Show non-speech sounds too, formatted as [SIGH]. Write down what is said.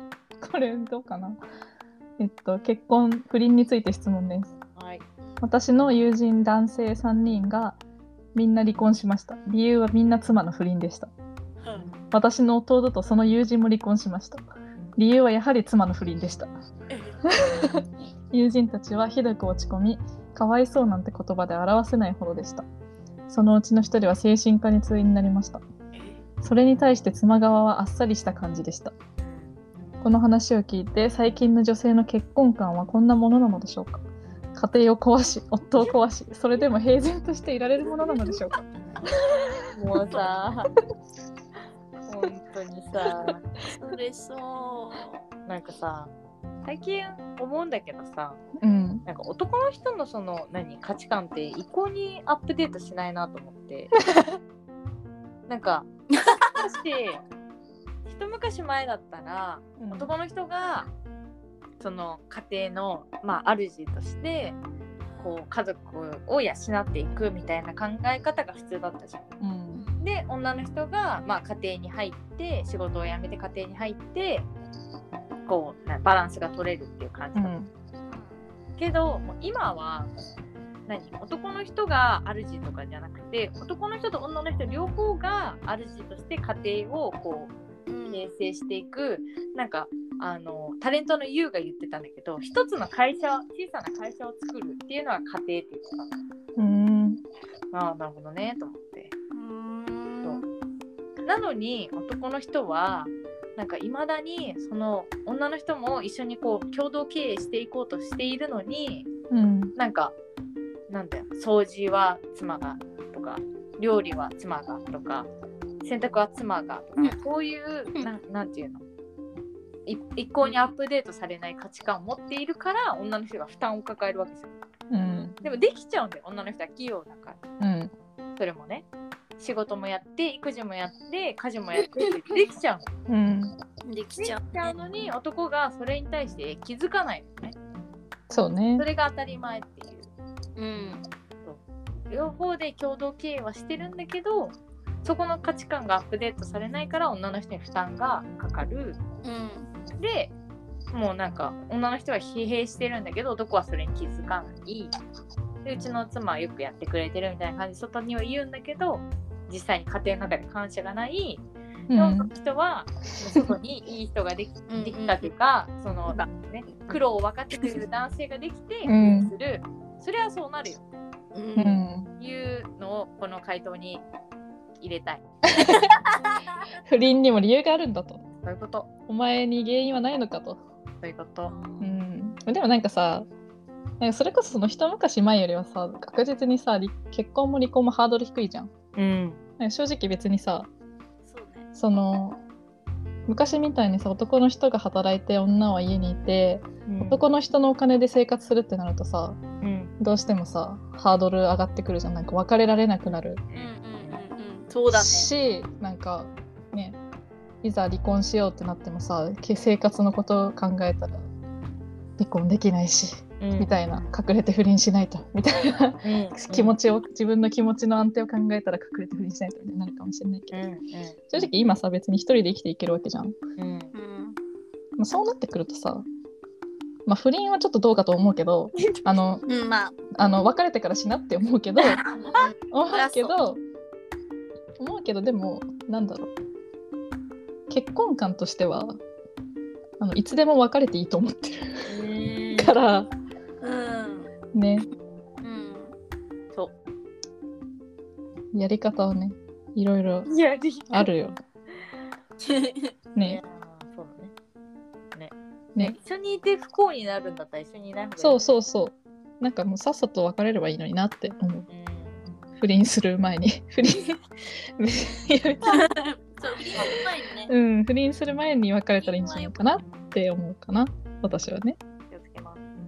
これどうかな。えっと、結婚、不倫について質問です。はい。私の友人男性3人がみんな離婚しました。理由はみんな妻の不倫でした。私の弟とその友人も離婚しました。理由はやはり妻の不倫でした。 [LAUGHS] 友人たちはひどく落ち込み、かわいそうなんて言葉で表せないほどでした。そのうちの一人は精神科に通院になりました。それに対して妻側はあっさりした感じでした。この話を聞いて最近の女性の結婚観はこんなものなのでしょうか家庭を壊し夫を壊しそれでも平然としていられるものなのでしょうかもうさ、本当にさ、それそなんかさ、最近思うんだけどさ、うんなんか男の人のその何価値観って一向にアップデートしないなと思って。なんか昔一昔前だったら男の人がその家庭のまあ主としてこう家族を養っていくみたいな考え方が普通だったじゃん。うんで女の人が、まあ、家庭に入って仕事を辞めて家庭に入ってこうなバランスが取れるっていう感うじだった、んけどもう今は何男の人が主とかじゃなくて男の人と女の人両方が主として家庭をこうう。形成していくなんかあのタレントの優が言ってたんだけど一つの会社小さな会社を作るっていうのは家庭って言ってうんたああなるほどねと思ってうんなのに男の人はなんかいまだにその女の人も一緒にこう共同経営していこうとしているのにうんなんかなんだよ掃除は妻がとか料理は妻がとか洗濯は妻がとかこういうななんていうのい一向にアップデートされない価値観を持っているから女の人が負担を抱えるわけですようんでもできちゃうんだよ女の人は器用だからうんそれもね仕事もやって育児もやって家事もやってってできちゃうのうんできできちちゃゃうね。うのに男がそれに対して気づかないのねそうねそれが当たり前っていううん。両方で共同経営はしてるんだけどそこの価値観がアップデートされないから女の人に負担がかかるうん。でもうなんか女の人は疲弊してるんだけど男はそれに気づかないでうちの妻はよくやってくれてるみたいな感じで外には言うんだけど実際に家庭の中で感謝がない、うで女んの人は外にいい人ができうんできたというかその、ね、苦労を分かってくれる男性ができうて苦ん労する、それはそうなるようう。んんいうのをこの回答に入れたい。不倫にも理由があるんだとそういうこと。お前に原因はないのかとそういうこと。うんでもなんかさなんかそれこそその一昔前よりはさ確実にさ離結婚も離婚もハードル低いじゃんうん。なんか正直別にさそうね。その昔みたいにさ男の人が働いて女は家にいて男の人のお金で生活するってなるとさうん。どうしてもさハードル上がってくるじゃんなんか別れられなくなるうんうんうんうん。そうだね。しなんかねいざ離婚しようってなってもさけ生活のことを考えたら離婚できないしうん。みたいな隠れて不倫しないとみたいなうん。気持ちを自分の気持ちの安定を考えたら隠れて不倫しないとみたいになるかもしれないけうどん。正直今さ別に一人で生きていけるわけじゃん。うん。うん。まあ、そうなってくるとさ、まあ、不倫はちょっとどうかと思うけどあのうん。まあ。あの別れてからしなって思うけど思うけど思うけどでもなんだろう結婚観としてはあのいつでも別れていいと思ってるうん。からうん。ねうん。そやり方はねいろいろう。いや、できあ。るよ。ねそうだね。ね。一緒にいて不幸になるんだったら一緒にいない方がいい。そうそうそうなんかもうさっさと別れればいいのになって思ううん。不倫する前に不倫やめてそう、見たことないね。うん、不倫する前に別れたらいいんじゃないかなって思うかな、私はね。気をつけま